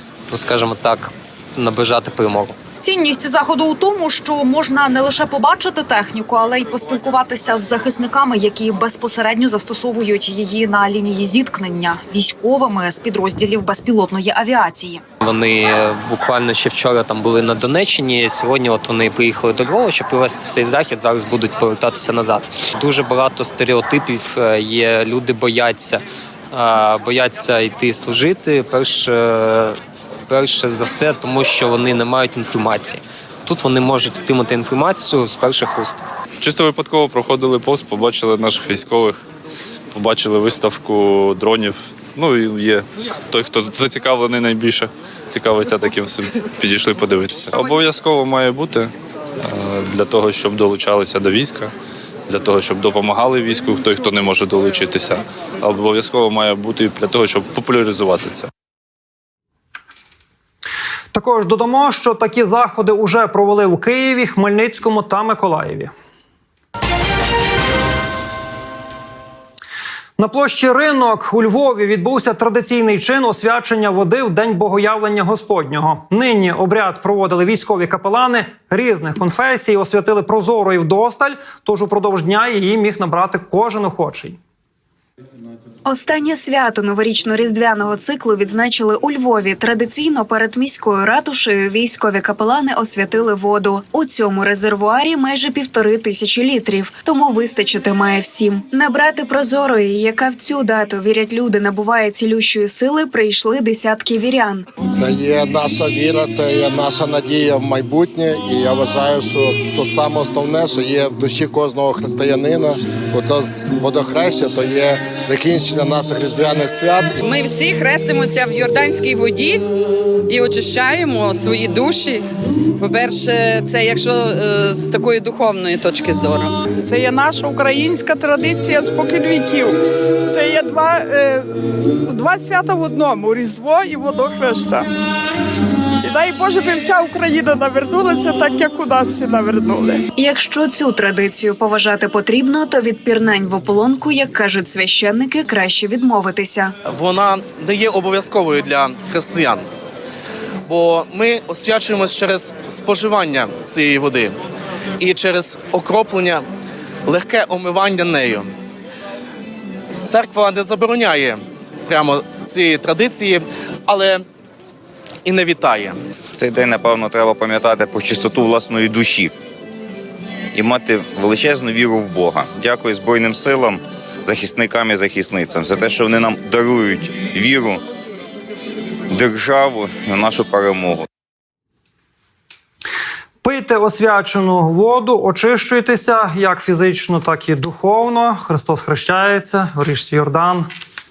ну скажімо так, наближати перемогу. Цінність заходу у тому, що можна не лише побачити техніку, але й поспілкуватися з захисниками, які безпосередньо застосовують її на лінії зіткнення військовими з підрозділів безпілотної авіації. Вони е, буквально ще вчора там були на Донеччині. Сьогодні от вони приїхали до Львова, щоб провести цей захід. Зараз будуть повертатися назад. Дуже багато стереотипів е, є. Люди бояться, е, бояться йти служити. Перше, перше за все, тому що вони не мають інформації. Тут вони можуть отримати інформацію з перших уст. Чисто випадково проходили пост, побачили наших військових, побачили виставку дронів. Ну і є той, хто зацікавлений найбільше, цікавиться таким всім. Підійшли подивитися. Обов'язково має бути е, для того, щоб долучалися до війська, для того, щоб допомагали війську, той, хто не може долучитися. Обов'язково має бути для того, щоб популяризувати це. Також додамо, що такі заходи уже провели у Києві, Хмельницькому та Миколаєві. На площі ринок у Львові відбувся традиційний чин освячення води в день богоявлення Господнього. Нині обряд проводили військові капелани різних конфесій, освятили прозоро і вдосталь. Тож упродовж дня її міг набрати кожен охочий. Останнє свято новорічно-різдвяного циклу відзначили у Львові. Традиційно перед міською ратушею військові капелани освятили воду. У цьому резервуарі майже півтори тисячі літрів, тому вистачити має всім. Набрати прозорої, яка в цю дату вірять люди, набуває цілющої сили. Прийшли десятки вірян. Це є наша віра, це є наша надія в майбутнє. І я вважаю, що то саме основне, що є в душі кожного християнина, бо то водохреща, то є закінчення наших різдвяних свят. Ми всі хрестимося в Йорданській воді і очищаємо свої душі. По-перше, це якщо е, з такої духовної точки зору. Це є наша українська традиція спокон віків. Це є два, е, два свята в одному Різдво і водохреща. І дай Боже, би вся Україна навернулася, так як у нас всі навернули. Якщо цю традицію поважати потрібно, то від пірнань в ополонку, як кажуть священники, краще відмовитися. вона не є обов'язковою для християн, бо ми освячуємось через споживання цієї води і через окроплення, легке омивання нею. Церква не забороняє прямо цієї традиції, але і не вітає. Цей день, напевно, треба пам'ятати про чистоту власної душі і мати величезну віру в Бога. Дякую Збройним силам, захисникам і захисницям за те, що вони нам дарують віру, державу і нашу перемогу. Пийте освячену воду, очищуйтеся як фізично, так і духовно. Христос хрещається, річці Йордан.